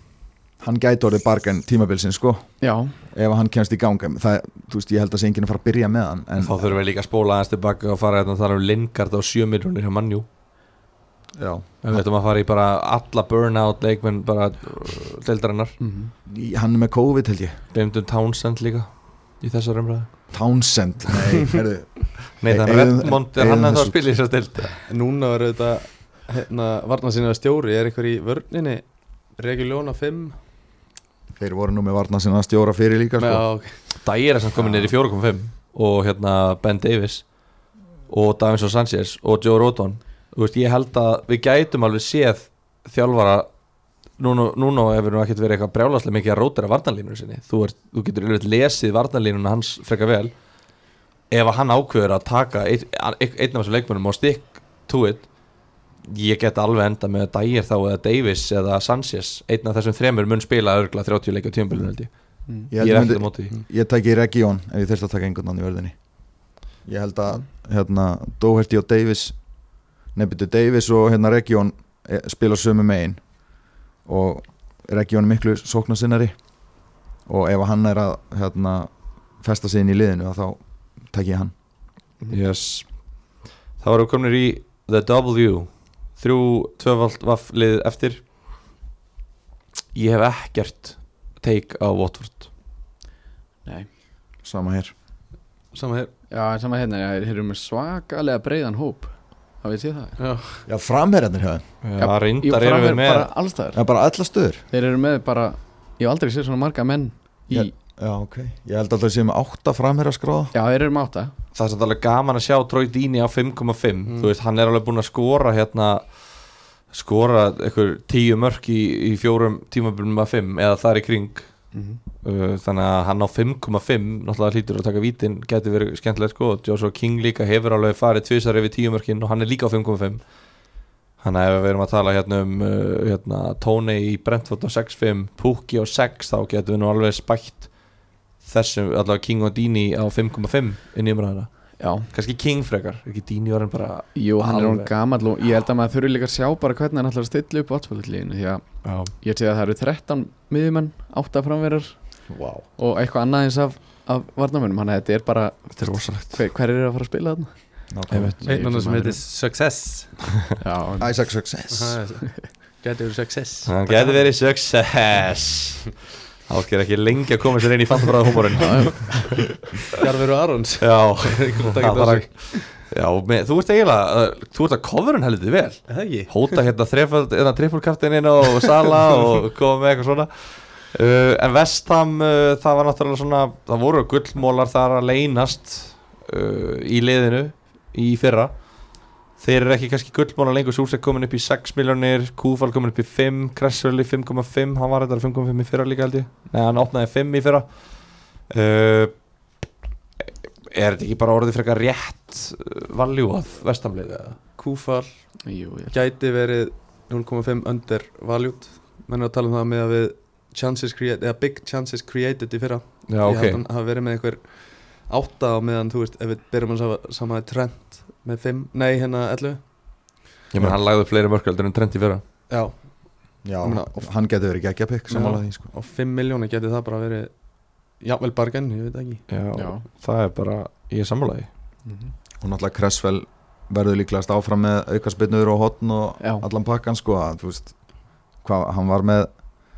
hann gæti orðið bargan tímabilsin sko já, ef hann kemst í ganga það, þú veist, ég held að sé enginn að fara að byrja með hann en þá þurfum við líka að spóla aðeins tilbaka og fara hérna að tala um Lingard á 7 miljónir hjá Manjú já, við ætlum að fara í bara alla burnout leikmenn bara uh, deildarinnar Mhm. í- hann er með COVID held ég Bimdun Townsend líka í þessar umræðu Townsend, nei, herðu Nei, Eigum- þannig Redmond er eigum hann að það þessu- spila í þessar deild núna er þetta hérna, varna sinna stjóri, er einhver í vörninni Reguljóna 5 Þeir voru nú með varna sinna stjóra fyrir líka Já, sko. ok. Dæir er samt komin niður í 4.5 og hérna Ben Davis og Davinson Sanchez og Joe Rodon Þú veist, ég held að við gætum alveg séð þjálfara núna, núna hefur nú ekkert verið eitthvað brjálaslega mikið að rótera varnanlínunum sinni þú, ert, þú getur yfirleitt lesið varnanlínuna hans frekar vel ef að hann ákveður að taka einn ein, ein af þessum leikmönnum og stick to it ég get alveg enda með Dyer þá eða Davis eða Sanchez einn af þessum þremur mun spila örgla 30 leikja tjömbilinu held ég Mm. Ég, ég er held ég, ekkert á myndi, móti því ég tæki Region ef ég þurfti að taka einhvern annan í verðinni Ég held að hérna, Doherty og Davis nefndu Davis og hérna, Region e, spila sömu megin og Region er miklu sóknarsinnari og ef hann er að hérna, festa sig inn í liðinu að þá tek ég hann Mhm. yes. þá erum við komin í The W þrjú tvöfald vafflið eftir ég hef ekkert take á Watford Nei sama hér sama hér Já, en sama hérna, já, þeir eru með svakalega breiðan hóp Það veit ég það Já, framherjarnir hefði, já, reyndar Jú, erum framherjar við með bara allstaðar það er bara alla stöður Þeir eru með bara, ég hef aldrei séð svona marga menn í, Ég- Já, ok, ég held alltaf að séum átta framherjarskráða Já, þeir eru með átta það er samt alveg gaman að sjá Troy Deeney á 5,5 þú veist, hann er alveg búinn að skora hérna skora einhver tíu mörk í, í fjórum tímabilum að 5 eða þar í kring uh, þannig að hann á 5,5 náttúrulega hlýtur að taka vítin geti verið skemmtilegt sko og Joshua King líka hefur alveg farið tvisar yfir tíu mörkin og hann er líka á 5,5 þannig að ef við erum að tala hérna um uh, hérna, Tony í Brentford á 6,5 Pukki á 6 þá getum við nú alveg spætt þessum allavega King og Dini á 5,5 inn í umræðina Já, kannski King frekar, ekki Dini var hann bara jú, hann er hún Alveg. gamall og ég held að maður þurfi líka að sjá bara hvernig hann ætlar að stilla upp vatnsfjöldliðinu því að já, ég sé að það eru 13 miðjumenn, átta framverjar Vá wow. og eitthvað annað eins af, af varnamönnum, hann þetta er bara þetta er rosalegt hver, hver er að fara að spila þarna? Nákvæmlega. einn annar sem heitir Success Já, Isaac Success Gæti verið Success hann geti verið success Álger ekki lengi að koma sér inn í fattabræða húmorinn Jarveru Arons Já, takk Það fyrir var að- Já, með, þú ert eiginlega uh, Þú ert að coverun heldur vel Er Það ekki Hóta hérna þrefald, hérna trippulkaftininn og Sala og koma með eitthvað svona uh, En Vestham uh, Það var náttúrulega svona, það voru gullmólar Þar að leynast uh, Í liðinu í fyrra Þeir eru ekki kannski gullmólar lengur Súsek komin upp í 6 miljónir Kúfal komin upp í 5, Kressvöli 5,5 Hann var þetta 5,5 í fyrra líka held ég Nei, hann opnaði 5 í fyrra uh, Er þetta ekki bara orðið frekar rétt uh, valjúað vestamlið? Kúfar jú, ég Gæti verið 0,5 under valjút Menn er að tala um það með að við Chances created Eða big chances created í fyrra Já, Ég held hann hafa verið með einhver Átta á meðan þú veist Ef við byrjum að sama trend Með 5 Nei hérna 11 Ég menn hann lagði upp fleiri mörköldur en Trent í fyrra Já Já, Ég meina- hann getur verið geggja pikk samanlega því sko. Og 5 miljónir gæti það bara verið Jafnvel bargain Ég veit ekki Já. það er bara, ég er sammálaði Mhm. og náttúrulega Kressvel verður líklegast áfram með aukarsbyrnur og hotn og Já. allan pakkan sko að, þú veist, hvað, hann var með